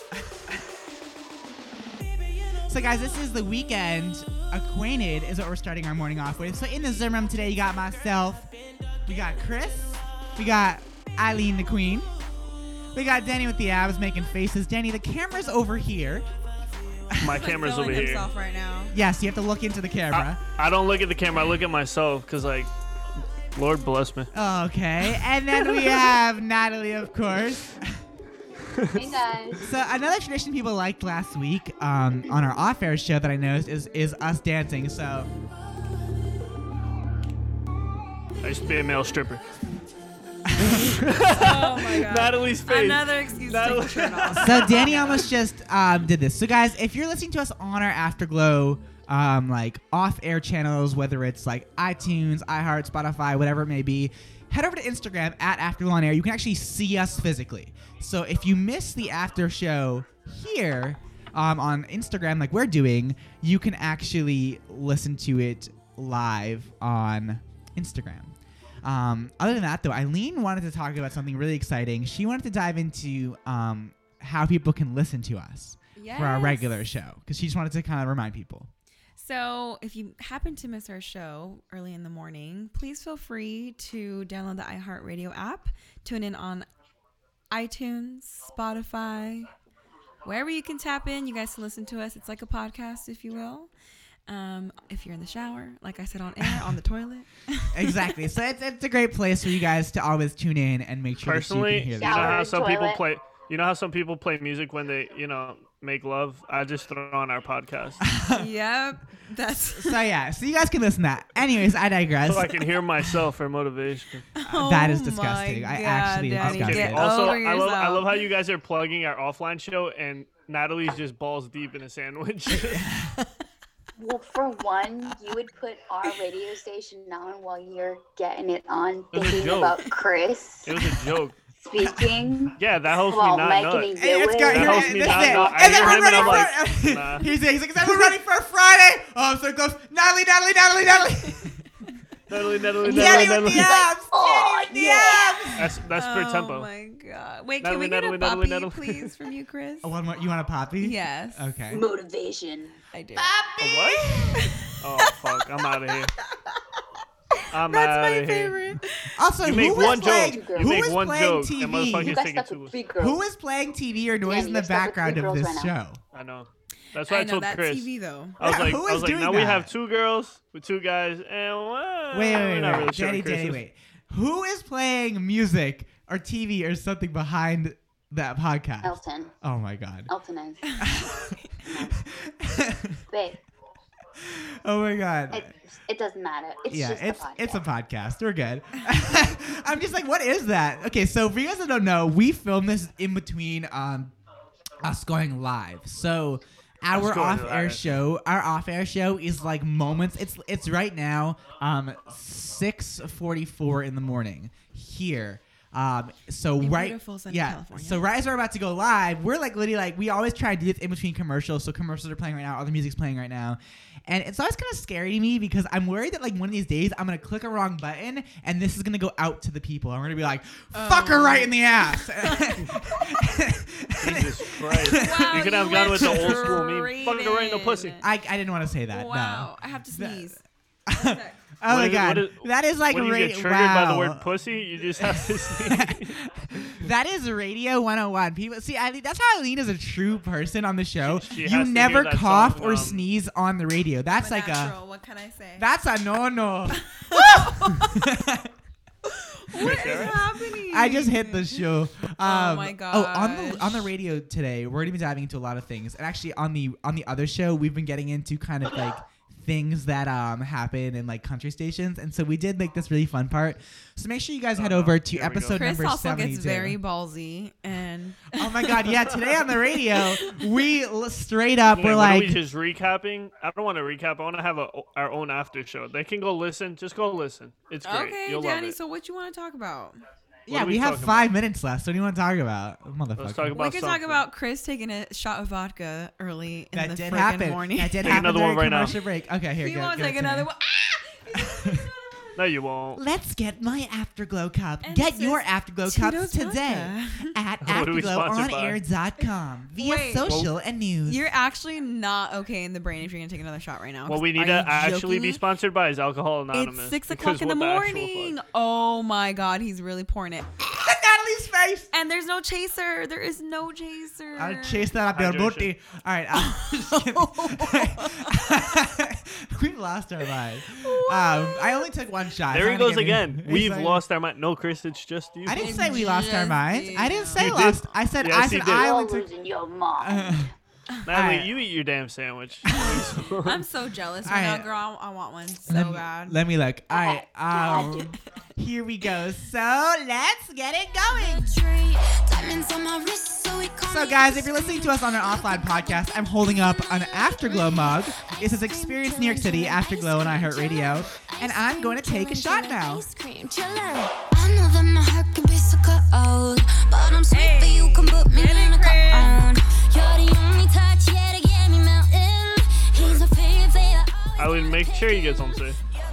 So, guys, this is the weekend. Acquainted is what we're starting our morning off with. So, in the Zoom room today, you got myself, we got Chris, we got Eileen the Queen, we got Danny with the abs making faces. Danny, the camera's over here. My camera's over filming here. himself right now. Yes, you have to look into the camera. I, I don't look at the camera. I look at myself because, like, Lord bless me. Okay. And then we have Natalie, of course. Hey guys. So another tradition people liked last week um, on our off-air show that I noticed is is us dancing. So I used to be a male stripper. Oh my god. Natalie's face. Another excuse to Natalie- take the shirt off. so Danny almost just um, did this. So guys, if you're listening to us on our Afterglow um, like off-air channels, whether it's like iTunes, iHeart, Spotify, whatever it may be, head over to Instagram at Afterglow on Air. You can actually see us physically. So if you miss the after show here um, on Instagram, like we're doing, you can actually listen to it live on Instagram. Um, other than that, though, Eileen wanted to talk about something really exciting. She wanted to dive into um, how people can listen to us for our Yes. regular show because she just wanted to kind of remind people. So, if you happen to miss our show early in the morning, please feel free to download the iHeartRadio app, tune in on iTunes, Spotify, wherever you can tap in. You guys can listen to us. It's like a podcast, if you will. Um, if you're in the shower, like I said, on air, on the toilet. exactly. So it's, it's a great place for you guys to always tune in and make sure Personally, that you can hear you know the show. Shower, how some people toilet. play. You know how some people play music when they, you know, make love. I just throw on our podcast yep, that's So yeah, so you guys can listen to that. Anyways, I digress. so I can hear myself for motivation. that is Oh my disgusting. I God, actually Daddy, disgusting. get Also, over I love, I yourself. love how you guys are plugging our offline show and Natalie's just balls deep in a sandwich. Well, for one, you would put our radio station on while you're getting it on, It was a thinking joke. about Chris it was a joke. speaking Yeah, that helps me while not making nut. a Hey, let's go. That Here, helps this me is not it. know. I Is hear everyone him and I'm ready for? like, nah. He's, he's like, is everyone ready for Friday? Oh, I'm so close. Natalie, Natalie, Natalie, Natalie. Natalie, Natalie, Natalie, Danny with the Natalie. abs. "Oh, Danny with the yeah." abs. That's that's oh for tempo. my god. Wait, Natalie, can we get Natalie, Natalie, a poppy, Natalie. please, from you, Chris? Oh, one more. You want a poppy? Yes. Okay. motivation. I do. A what? oh fuck! I'm out of here. I'm That's out my of here. favorite. Also, You who make was one playing, joke. You You who make was one playing joke, TV? and You motherfuckers guys think it stuck too. with much. three girls. Who was playing TV or noise Yeah, in the you're stuck with background three of girls this right show? now. I know. That's why I, I know told that's Chris. TV though. I was Yeah, like, who I is was like, doing now we that? have two girls with two guys, and Wait, one. wait, We're wait, not wait. really sure Daddy, Chris Daddy, is- wait. Who is playing music or TV or something behind that podcast? Elton. Oh my god. Elton is. Babe, oh my god. it, it doesn't matter. It's yeah, just it's a podcast. it's a podcast. We're good. I'm just like, what is that? Okay, so for you guys that don't know, we filmed this in between um us going live. So our Us going off air live. show, our off air show is like moments. It's it's right now um 6:44 in the morning here. Um, so In right, beautiful sunny yeah. California. So right as we're about to go live, we're like literally like we always try to do this in between commercials. So commercials are playing right now, other music's playing right now, and it's always kind of scary to me because I'm worried that like one of these days I'm gonna click a wrong button and this is gonna go out to the people. I'm gonna be like, fuck her Oh. right in the ass. Jesus Christ! Wow, you could have gone you went with the old school meme. Fuck it right in the screaming. pussy. I, I didn't want to say that. No. wow, I have to That- sneeze. Oh What my is it- god, what is- that is like when you get radio. triggered wow. by the word pussy, you just have to sneeze. that is radio 101. People see, I think that's how Eileen is a true person on the show. She- she you has to never hear that cough song, or um, sneeze on the radio. That's like uh, a What can I say? that's a no no. what is Sarah? happening? I just hit the show. Um, my Oh, on the on the gosh. radio today, we're gonna be diving into a lot of things. And actually, on the on the other show, we've been getting into kind of like things that um happen in like country stations. And so we did make this really fun part. So make sure you guys head Uh-oh. over to Uh-huh. Here we go. episode Chris number also seventy-two. gets very ballsy, and oh my god, yeah! Today on the radio, we l- straight up Wait, were what like, are we just recapping? I don't want to recap. I want to have a, our own after show. They can go listen. Just go listen. It's great. okay, You'll Danny. love it. So what you want to talk about? What Yeah, are we, have talking five about? minutes left. So what do you want to talk about, motherfucker? Let's talk We about could talk something. about Chris taking a shot of vodka early in that the did friggin' happen. morning. That did Take happen another during one right now. commercial break. Okay, here. he give it- won't give it take to me. another one. Ah! He's gonna take another one. No, you won't. Let's get my Afterglow cup. And get this your is Afterglow Tito's cups today vodka. at What are we sponsored by? afterglowonair.com via Wait. social and news. You're actually not okay in the brain if you're gonna take another shot right now. What 'cause we are need to you actually be joking? sponsored by is Alcohol Anonymous. It's six because o'clock in the what actual fuck? morning. Oh my god, he's really pouring it. Natalie's face. And there's no chaser. There is no chaser. I'll chase that up your Hydration. booty. All right. I'm just kidding. We've lost our mind. Um, I only took one shot. There It's not he goes gonna get me- again. it's We've not gonna- lost our mind. No, Chris, it's just you. I didn't It's say we lost our just minds. I didn't say You did. lost. I said I Yes, you said did. I You're only took. losing your mind. Natalie, Alright. you eat your damn sandwich. I'm so jealous All right right. now, girl. I want one so let, me- bad. let me look. All right. God. Um, here we go. So let's get it going. So, guys, if you're listening to us on an offline podcast, I'm holding up an Afterglow mug. It says Experience New York City Afterglow on iHeartRadio. And I'm going to take a shot now. Ice cream, chiller. I know that my heart can be so cold, but I'm sweet that you can put me Hey, in a get it, cone. You're the only touch yeah, to get me melting. He's a favorite. I would make sure he gets on safe.